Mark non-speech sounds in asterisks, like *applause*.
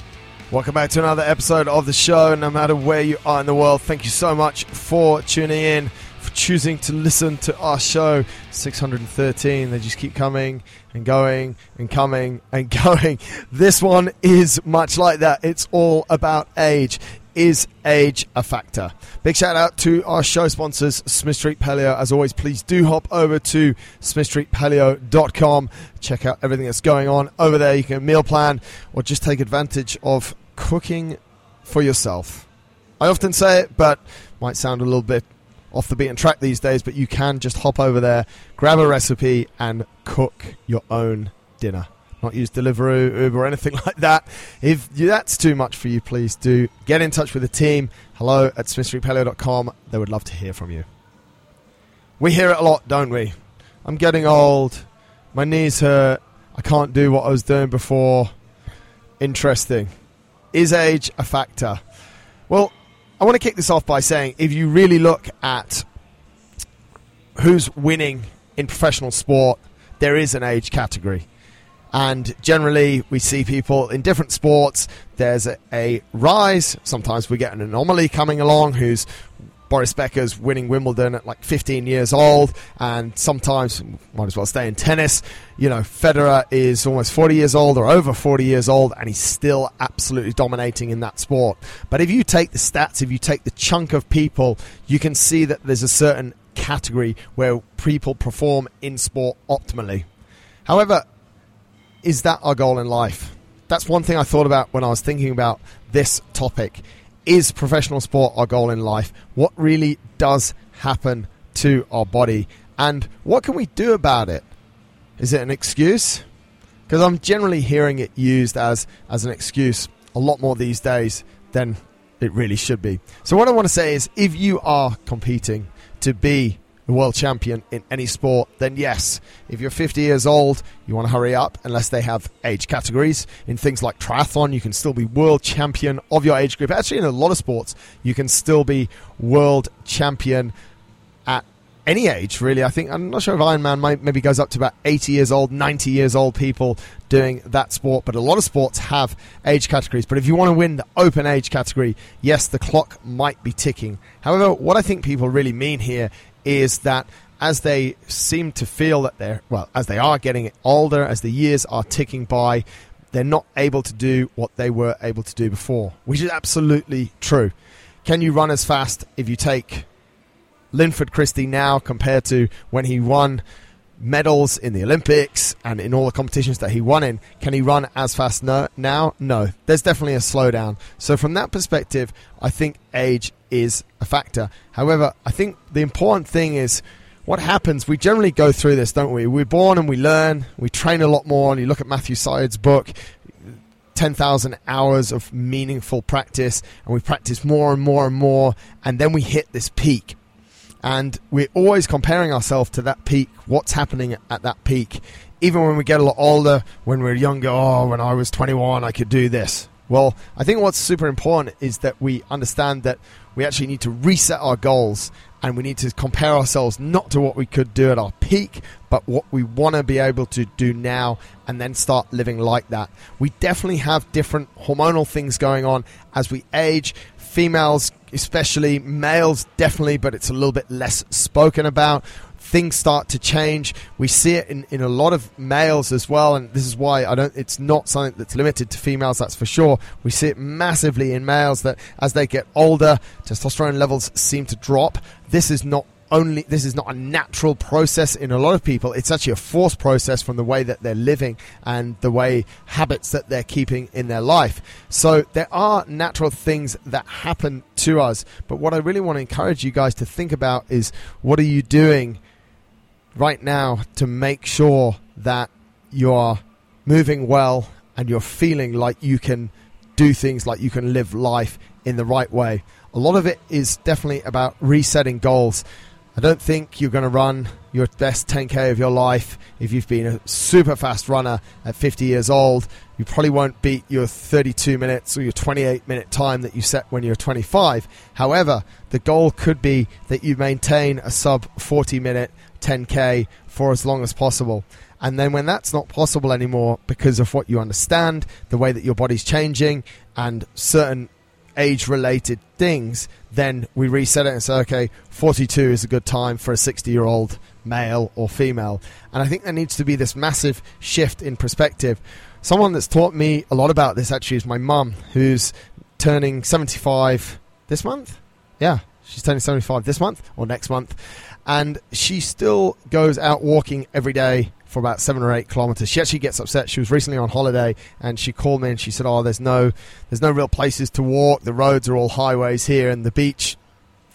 Welcome back to another episode of the show. No matter where you are in the world, thank you so much for tuning in, for choosing to listen to our show. 613, they just keep coming and going and coming and *laughs* going. This one is much like that. It's all about age. Is age a factor? Big shout out to our show sponsors, Smith Street Paleo. As always, please do hop over to smithstreetpaleo.com. Check out everything that's going on over there. You can meal plan or just take advantage of cooking for yourself. I often say it, but might sound a little bit off the beaten track these days, but you can just hop over there, grab a recipe, and cook your own dinner not use Deliveroo, Uber, or anything *laughs* like that. If that's too much for you, please do get in touch with the team. Hello at smithstreetpaleo.com. They would love to hear from you. We hear it a lot, don't we? I'm getting old. My knees hurt. I can't do what I was doing before. Interesting. Is age a factor? Well, I want to kick this off by saying if you really look at who's winning in professional sport, there is an age category. And generally, we see people in different sports. There's a, a rise. Sometimes we get an anomaly coming along who's Boris Becker's winning Wimbledon at like 15 years old, and sometimes might as well stay in tennis. You know, Federer is almost 40 years old or over 40 years old, and he's still absolutely dominating in that sport. But if you take the stats, if you take the chunk of people, you can see that there's a certain category where people perform in sport optimally. However, is that our goal in life? That's one thing I thought about when I was thinking about this topic. Is professional sport our goal in life? What really does happen to our body? And what can we do about it? Is it an excuse? Because I'm generally hearing it used as, as an excuse a lot more these days than it really should be. So, what I want to say is if you are competing to be the world champion in any sport, then yes, if you're 50 years old, you want to hurry up unless they have age categories. In things like triathlon, you can still be world champion of your age group. Actually, in a lot of sports, you can still be world champion at any age, really. I think, I'm not sure if Ironman might, maybe goes up to about 80 years old, 90 years old people doing that sport, but a lot of sports have age categories. But if you want to win the open age category, yes, the clock might be ticking. However, what I think people really mean here is that as they seem to feel that they're, well, as they are getting older, as the years are ticking by, they're not able to do what they were able to do before, which is absolutely true. Can you run as fast if you take Linford Christie now compared to when he won medals in the Olympics and in all the competitions that he won in? Can he run as fast no, now? No. There's definitely a slowdown. So, from that perspective, I think age is a factor. However, I think the important thing is what happens. We generally go through this, don't we? We're born and we learn, we train a lot more. And you look at Matthew Syed's book, 10,000 hours of meaningful practice, and we practice more and more and more, and then we hit this peak. And we're always comparing ourselves to that peak, what's happening at that peak. Even when we get a lot older, when we're younger, oh, when I was 21, I could do this. Well, I think what's super important is that we understand that we actually need to reset our goals and we need to compare ourselves not to what we could do at our peak, but what we want to be able to do now and then start living like that. We definitely have different hormonal things going on as we age. Females, especially males, definitely, but it's a little bit less spoken about things start to change. We see it in, in a lot of males as well, and this is why I don't. It's not something that's limited to females. That's for sure. We see it massively in males that as they get older, testosterone levels seem to drop. This is not only this is not a natural process in a lot of people it's actually a forced process from the way that they're living and the way habits that they're keeping in their life so there are natural things that happen to us but what i really want to encourage you guys to think about is what are you doing right now to make sure that you're moving well and you're feeling like you can do things like you can live life in the right way. A lot of it is definitely about resetting goals. I don't think you're going to run your best 10k of your life if you've been a super fast runner at 50 years old. You probably won't beat your 32 minutes or your 28 minute time that you set when you're 25. However, the goal could be that you maintain a sub 40 minute 10k for as long as possible. And then when that's not possible anymore because of what you understand, the way that your body's changing, and certain age related things, then we reset it and say, okay, 42 is a good time for a 60 year old male or female. And I think there needs to be this massive shift in perspective. Someone that's taught me a lot about this actually is my mum, who's turning 75 this month. Yeah, she's turning 75 this month or next month. And she still goes out walking every day for about seven or eight kilometers. She actually gets upset. She was recently on holiday and she called me and she said, "Oh, there's no, there's no real places to walk. The roads are all highways here, and the beach